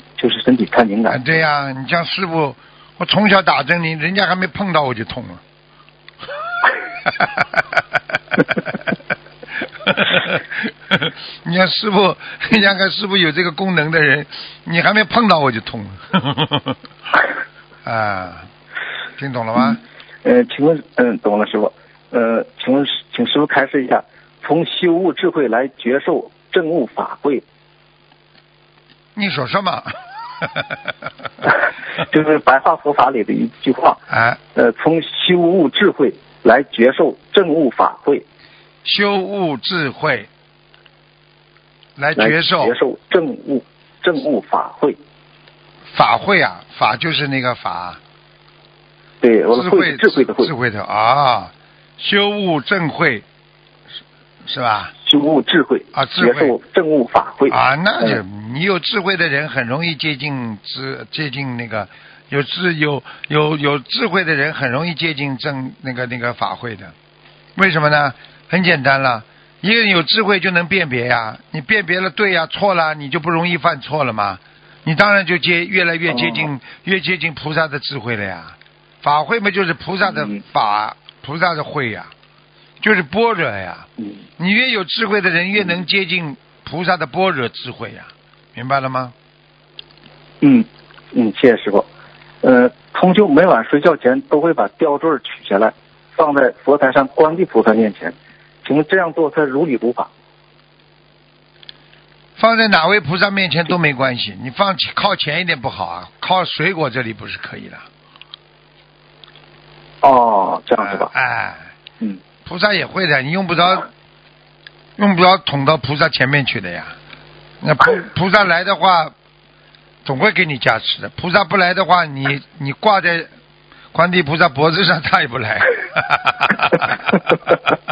就是身体太敏啊 感。 对呀、你像师傅，我从小打针，你人家还没碰到我就痛了。你看师傅，你想看师傅有这个功能的人，你还没碰到我就痛了。啊，听懂了吗？呃，请问，嗯，懂了，师傅。呃，请问，请师傅开示一下，从修悟智慧来觉受正悟法 贵，你说什么？就是白话佛法里的一句话。啊，呃，从修悟智慧来觉受正悟法会，修悟智慧，来来觉受觉受正悟正悟法会。法会啊，法就是那个法，对，我智的慧慧是智慧的慧智，慧的啊，修悟正慧是是吧？修悟智慧啊智慧觉受正悟法会啊，那就嗯你有智慧的人很容易接近智，接近那个有智有有有智慧的人很容易接近正那个那个法会的，为什么呢？很简单了，一个人有智慧就能辨别呀，你辨别了对呀错了，你就不容易犯错了嘛，你当然就接越来越接哦近、越接近菩萨的智慧了呀。法会嘛就是菩萨的嗯法，菩萨的慧呀，就是般若呀。嗯，你越有智慧的人，越能接近菩萨的般若智慧呀、明白了吗？嗯嗯，谢谢师傅。呃，同修每晚睡觉前都会把吊坠取下来，放在佛台上观地菩萨面前。请问这样做，他如理如法？放在哪位菩萨面前都没关系，你放起靠前一点不好啊，靠水果这里不是可以了？哦，这样是吧？哎， 嗯， 菩萨也会的，你用不着，用不着捅到菩萨前面去的呀。那菩菩萨来的话，总会给你加持的。菩萨不来的话，你你挂在观地菩萨脖子上，他也不 来。